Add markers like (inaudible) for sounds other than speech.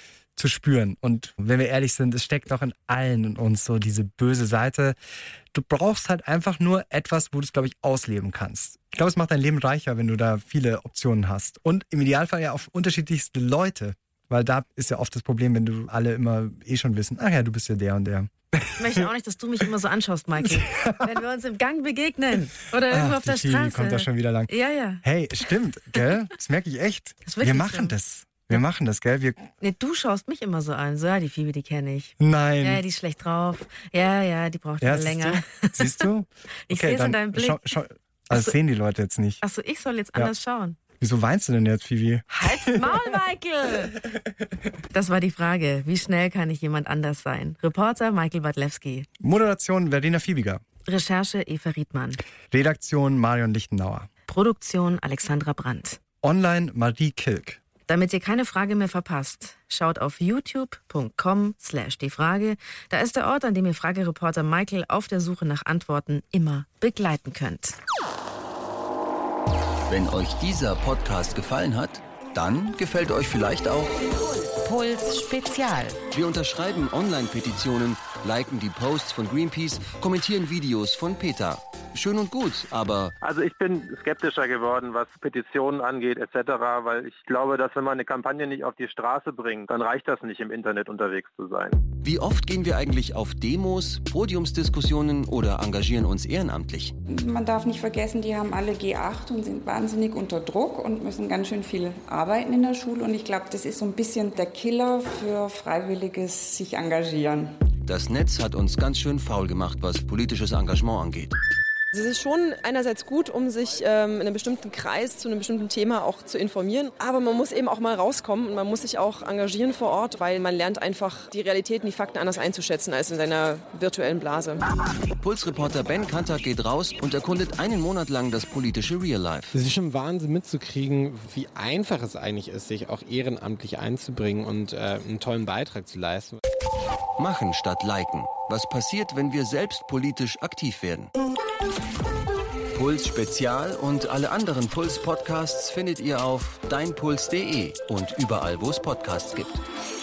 zu spüren. Und wenn wir ehrlich sind, es steckt doch in allen in uns so diese böse Seite. Du brauchst halt einfach nur etwas, wo du es, glaube ich, ausleben kannst. Ich glaube, es macht dein Leben reicher, wenn du da viele Optionen hast. Und im Idealfall ja auf unterschiedlichste Leute. Weil da ist ja oft das Problem, wenn du alle immer eh schon wissen, ach ja, du bist ja der und der. Ich möchte auch nicht, dass du mich immer so anschaust, Michael. (laughs) Wenn wir uns im Gang begegnen oder irgendwo Ach, auf der Straße. kommt da schon wieder lang. Ja, ja. Hey, stimmt, gell? Das merke ich echt. wir machen so. das. Wir machen das, gell? Wir, Nee, du schaust mich immer so an. So, ja, die Phoebe, die kenne ich. Nein. Ja, die ist schlecht drauf. Ja, ja, die braucht ja, länger. du? Siehst du? (laughs) Ich seh's in dann deinem Blick. Schau, schau, also Achso. sehen die Leute jetzt nicht. Achso, ich soll jetzt Ja. anders schauen. Wieso weinst du denn jetzt, Phoebe? Halt's Maul, Michael! Das war die Frage. Wie schnell kann ich jemand anders sein? Reporter Michael Badlewski. Moderation Verena Fiebiger. Recherche Eva Riedmann. Redaktion Marion Lichtenauer. Produktion Alexandra Brandt. Online Marie Kilk. Damit ihr keine Frage mehr verpasst, schaut auf youtube.com slash die Frage. Da ist der Ort, an dem ihr Fragereporter Michael auf der Suche nach Antworten immer begleiten könnt. Wenn euch dieser Podcast gefallen hat, dann gefällt euch vielleicht auch Puls Spezial. Wir unterschreiben Online-Petitionen, liken die Posts von Greenpeace, kommentieren Videos von Peter. Schön und gut, aber Also ich bin skeptischer geworden, was Petitionen angeht etc., weil ich glaube, dass wenn man eine Kampagne nicht auf die Straße bringt, dann reicht das nicht im Internet unterwegs zu sein. Wie oft gehen wir eigentlich auf Demos, Podiumsdiskussionen oder engagieren uns ehrenamtlich? Man darf nicht vergessen, die haben alle G8 und sind wahnsinnig unter Druck und müssen ganz schön viel arbeiten in der Schule. Und ich glaube, das ist so ein bisschen der Killer für freiwilliges sich engagieren. Das Netz hat uns ganz schön faul gemacht, was politisches Engagement angeht. Es ist schon einerseits gut, um sich ähm, in einem bestimmten Kreis zu einem bestimmten Thema auch zu informieren. Aber man muss eben auch mal rauskommen und man muss sich auch engagieren vor Ort, weil man lernt einfach die Realitäten, die Fakten anders einzuschätzen als in seiner virtuellen Blase. Pulsreporter Ben Kantak geht raus und erkundet einen Monat lang das politische Real Life. Es ist schon Wahnsinn mitzukriegen, wie einfach es eigentlich ist, sich auch ehrenamtlich einzubringen und äh, einen tollen Beitrag zu leisten. Machen statt liken. Was passiert, wenn wir selbst politisch aktiv werden? Puls Spezial und alle anderen Puls Podcasts findet ihr auf deinpuls.de und überall, wo es Podcasts gibt.